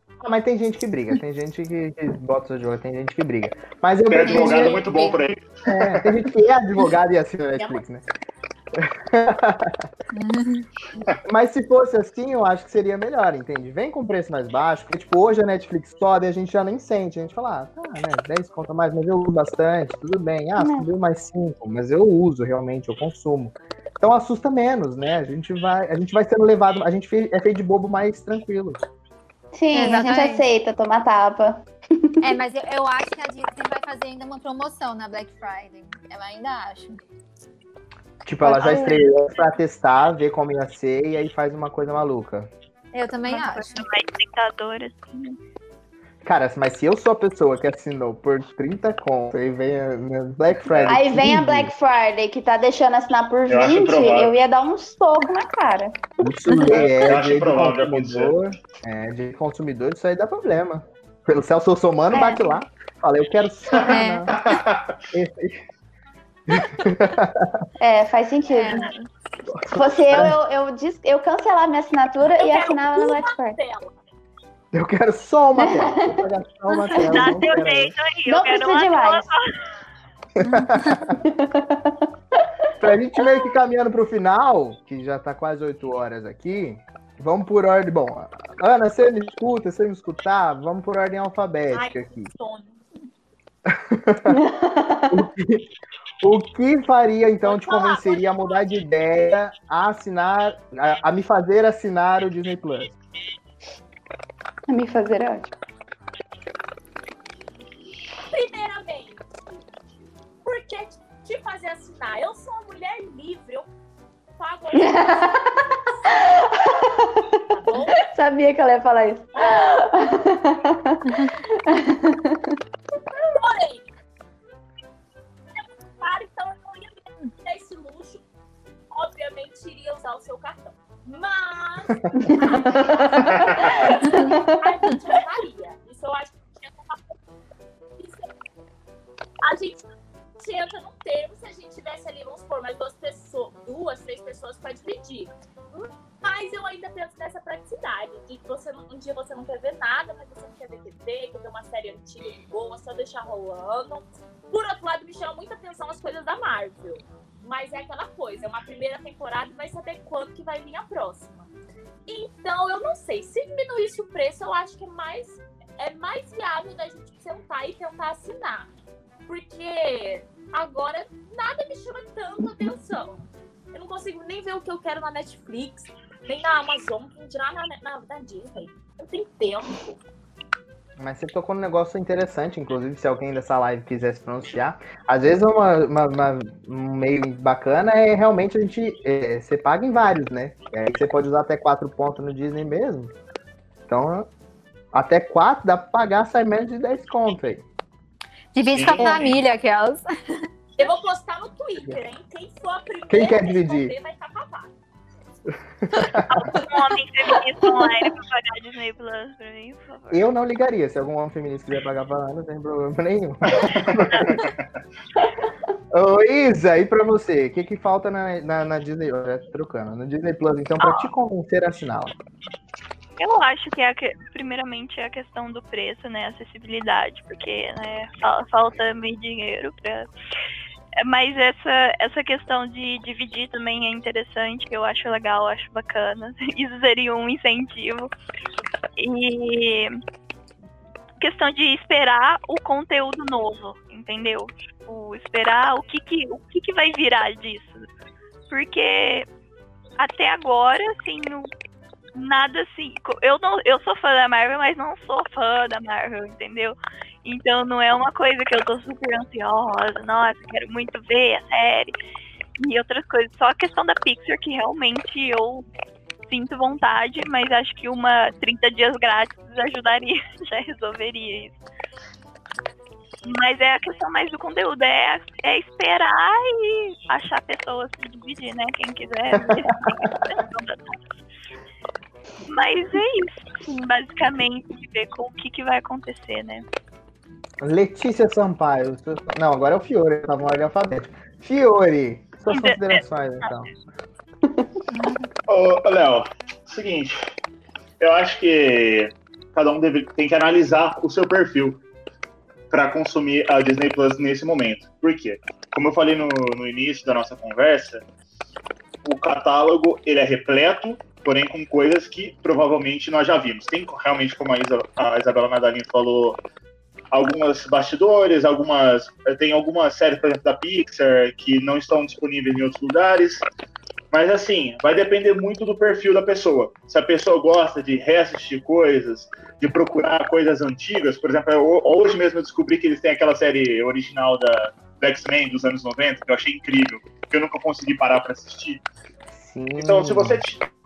Ah, mas tem gente que briga, tem gente que, que bota o jogo, tem gente que briga. Mas eu Tem vejo advogado gente- muito bom por aí. é, tem gente que é advogado e assina Netflix, né? Mas se fosse assim, eu acho que seria melhor, entende? Vem com preço mais baixo, porque tipo, hoje a Netflix sobe e a gente já nem sente. A gente fala, ah, tá, né, 10 conta mais, mas eu uso bastante, tudo bem. Ah, subiu mais 5, mas eu uso realmente, eu consumo. Então assusta menos, né? A gente vai, a gente vai sendo levado, a gente é feito de bobo mais tranquilo. Sim, a gente Exatamente. aceita tomar tapa. É, mas eu, eu acho que a Disney vai fazer ainda uma promoção na Black Friday. Eu ainda acho. Tipo, ela já estreou pra testar, ver como ia ser e aí faz uma coisa maluca. Eu também Uma acho. mais tentadora, assim. Cara, mas se eu sou a pessoa que assinou por 30 conto e vem a Black Friday. Aí vem a 15, Black Friday, que tá deixando assinar por Eu acho 20, improvável. eu ia dar um soco na cara. Isso é Eu acho de consumidor. É, de consumidor, isso aí dá problema. Pelo Celso Somano, É. bate lá. Fala, eu quero. É. É, faz sentido. É. Se fosse eu, eu, eu, dis- eu cancelava minha assinatura Eu e assinava na uma Black. Eu quero só uma tela. Só uma tela. Dá não seu quero- jeito aí. Não eu quero precisa uma de mais. Pra gente meio que caminhando pro final, que já tá quase 8 horas aqui, vamos por ordem. Bom, Ana, você me escuta, você me escutar, vamos por ordem alfabética Ai, aqui. sono. O que faria, então, te convenceria a mudar de ideia, a assinar, a, a me fazer assinar o Disney Plus? A me fazer é ótimo. Primeiramente, por que te fazer assinar? Eu sou uma mulher livre, eu pago. tá bom? Sabia que ela ia falar isso. Iria usar o seu cartão. Mas a gente usaria. Isso eu acho que tinha Isso- A gente entra num termo se a gente tivesse ali, vamos supor, mais duas pessoas, duas, três pessoas para dividir. Mas eu ainda penso nessa praticidade, de que você um dia você não quer ver nada, mas você não quer ver TV, quer ver uma série antiga boa, só deixar rolando. Por outro lado, me chama muita atenção as coisas da Marvel. Mas é aquela coisa, é uma primeira temporada e vai saber quando que vai vir a próxima. Então, eu não sei. Se diminuísse o preço, eu acho que é mais, é mais viável da gente sentar e tentar assinar. Porque agora nada me chama tanta atenção. Eu não consigo nem ver o que eu quero na Netflix, nem na Amazon, dirá na, na, na Disney. Eu tenho tempo. Mas você tocou num negócio interessante, inclusive, se alguém dessa live quiser se pronunciar. Às vezes uma, uma- uma- um meio bacana é realmente a gente. é, você paga em vários, né? E aí você pode usar até quatro pontos no Disney mesmo. Então, até quatro dá pra pagar, sai menos de 10 conto aí. Divide com a família, aquelas. Eu vou postar no Twitter, hein? Quem for a primeira Quem quer dividir? vai estar pagado. Um homem feminista online pra pagar Disney Plus pra mim, por favor. Eu não ligaria. Se algum homem feminista quiser pagar pra Ana, não tem problema nenhum. Ô, Isa, e pra você? O que, que falta na, na, na Disney? Olha, trocando. No Disney Plus, então, pra te convencer a assiná-la. Eu acho que é a que- primeiramente é a questão do preço, né? Acessibilidade, porque né, fal- falta meio dinheiro pra. Mas essa, essa questão de dividir também é interessante, eu acho legal, eu acho bacana. Isso seria um incentivo. E questão de esperar o conteúdo novo, entendeu? Tipo, esperar o que que, o que, que vai virar disso. Porque até agora, assim, nada assim. Eu, não, eu sou fã da Marvel, mas não sou fã da Marvel, entendeu? Então não é uma coisa que eu tô super ansiosa, nossa, quero muito ver a série. E outras coisas. Só a questão da Pixar que realmente eu sinto vontade, mas acho que uma 30 dias grátis ajudaria, já resolveria isso. Mas é a questão mais do conteúdo, é, é esperar e achar pessoas se dividir, né? Quem quiser. Mas é isso, assim, basicamente, ver com o que, que vai acontecer, né? Letícia Sampaio. seu- Não, agora é o Fiore, tá no ordem alfabética. Fiore, suas considerações, então. Ô, Léo, seguinte, eu acho que cada um deve, tem que analisar o seu perfil para consumir a Disney Plus nesse momento. Por quê? Como eu falei no, no início da nossa conversa, o catálogo ele é repleto, porém com coisas que provavelmente nós já vimos. Tem realmente, como a, Isa, a Isabela Madalena falou, algumas bastidores, algumas tem algumas séries, por exemplo, da Pixar que não estão disponíveis em outros lugares. Mas assim, vai depender muito do perfil da pessoa. Se a pessoa gosta de reassistir coisas, de procurar coisas antigas, por exemplo, eu- hoje mesmo eu descobri que eles têm aquela série original da do X-Men dos anos 90, que eu achei incrível, que eu nunca consegui parar para assistir. Sim. Então, se você,